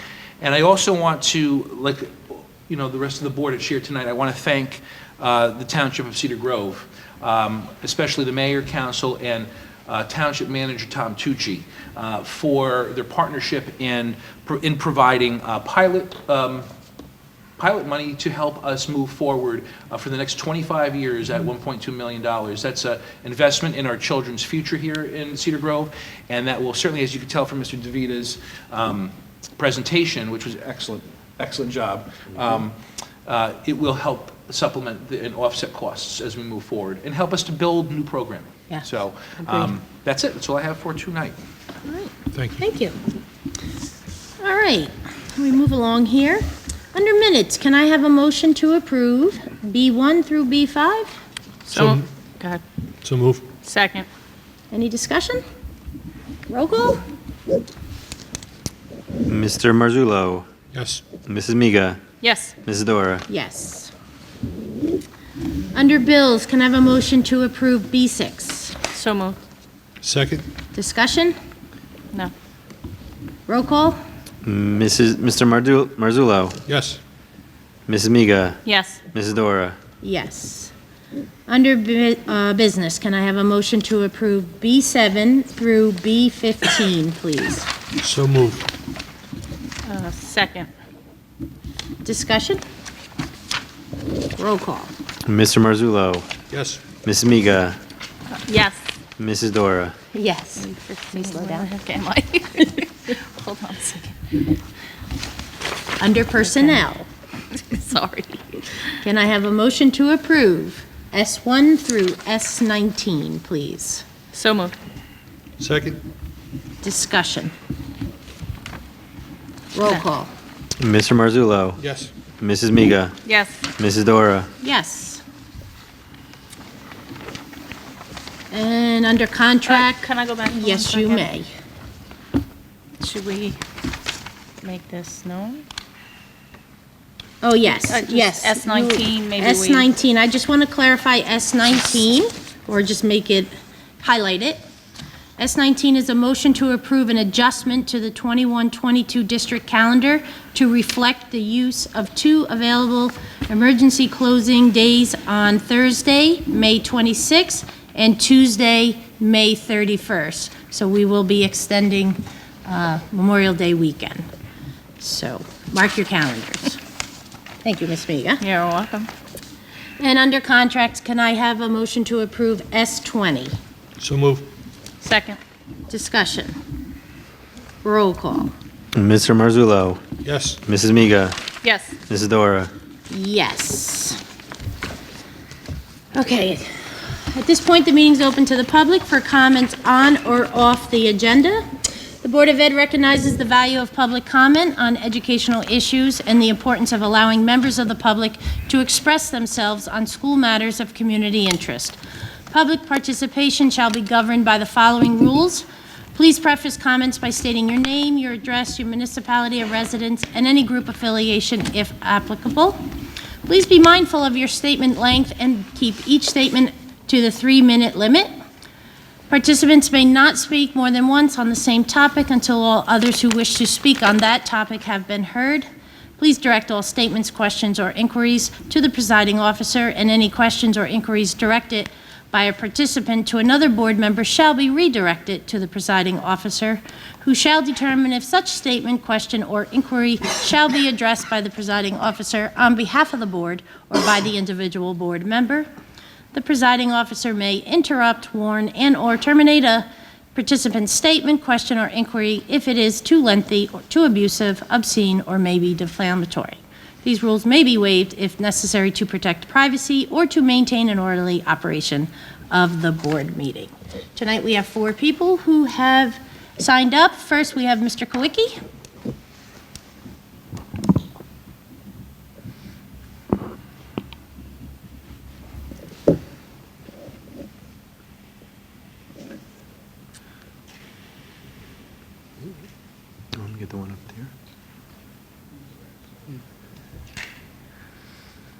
And I also want to, like, you know, the rest of the board that's here tonight, I want to thank uh, the Township of Cedar Grove, um, especially the mayor, council, and uh, Township Manager Tom Tucci uh, for their partnership in, in providing uh, pilot um, pilot money to help us move forward uh, for the next 25 years at $1.2 million. That's an investment in our children's future here in Cedar Grove, and that will certainly, as you can tell from Mr. DeVita's um, presentation, which was excellent, excellent job, um, uh, it will help supplement the- and offset costs as we move forward, and help us to build new programming. Yeah, So um, that's it, that's all I have for tonight. Thank you. Thank you. All right, we move along here. Under minutes, can I have a motion to approve B1 through B5? So, Go ahead. so move. Second. Any discussion? Roll call? Mr. Marzullo, Yes. Mrs. Miga, Yes. Mrs. Dora, Yes. Under bills, can I have a motion to approve B6? So moved. Second? Discussion? No. Roll call? Mrs. Mr. Mardu- Marzullo, Yes. Mrs. Miga, Yes. Mrs. Dora, Yes. Under bu- uh, business, can I have a motion to approve B7 through B15, please? So move. Uh, Second. Discussion? Roll call. Mr. Marzullo, Yes. Mrs. Miga, Yes. Mrs. Dora, Yes. Can you slow down? Okay, Mike. Hold on a second. Under personnel, Sorry. can I have a motion to approve S1 through S19, please? So moved. Second? Discussion. Roll call. Mr. Marzullo, Yes. Mrs. Miga, Yes. Uh, Mrs. Dora, Yes. And under Uh, contract, Can I go back? one yes, you second? may. Should we make this known? Oh, yes, Uh, just yes. S19, You- maybe we- S19, I just want to clarify S19, or just make it, highlight it. S19 is a motion to approve an adjustment to the 21-22 district calendar to reflect the use of two available emergency closing days on Thursday, May 26th, and Tuesday, May 31st. So we will be extending uh, Memorial Day weekend. So mark your calendars. Thank you, Ms. Miga. You're welcome. And under contract, can I have a motion to approve S20? So move. Second. Discussion. Roll call. Mr. Marzullo, Yes. Mrs. Miga, Yes. Mrs. Dora, Yes. Okay. At this point, the meeting's open to the public for comments on or off the agenda. The Board of Ed recognizes the value of public comment on educational issues and the importance of allowing members of the public to express themselves on school matters of community interest. Public participation shall be governed by the following rules. Please preface comments by stating your name, your address, your municipality of residence, and any group affiliation if applicable. Please be mindful of your statement length and keep each statement to the three-minute limit. Participants may not speak more than once on the same topic until all others who wish to speak on that topic have been heard. Please direct all statements, questions, or inquiries to the presiding officer, and any questions or inquiries directed by a participant to another board member shall be redirected to the presiding officer, who shall determine if such statement, question, or inquiry shall be addressed by the presiding officer on behalf of the board or by the individual board member. The presiding officer may interrupt, warn, and/or terminate a participant's statement, question, or inquiry if it is too lengthy, or too abusive, obscene, or may be defamatory. These rules may be waived if necessary to protect privacy or to maintain an orderly operation of the board meeting. Tonight, we have four people who have signed up. First, we have Mr. Kowicki.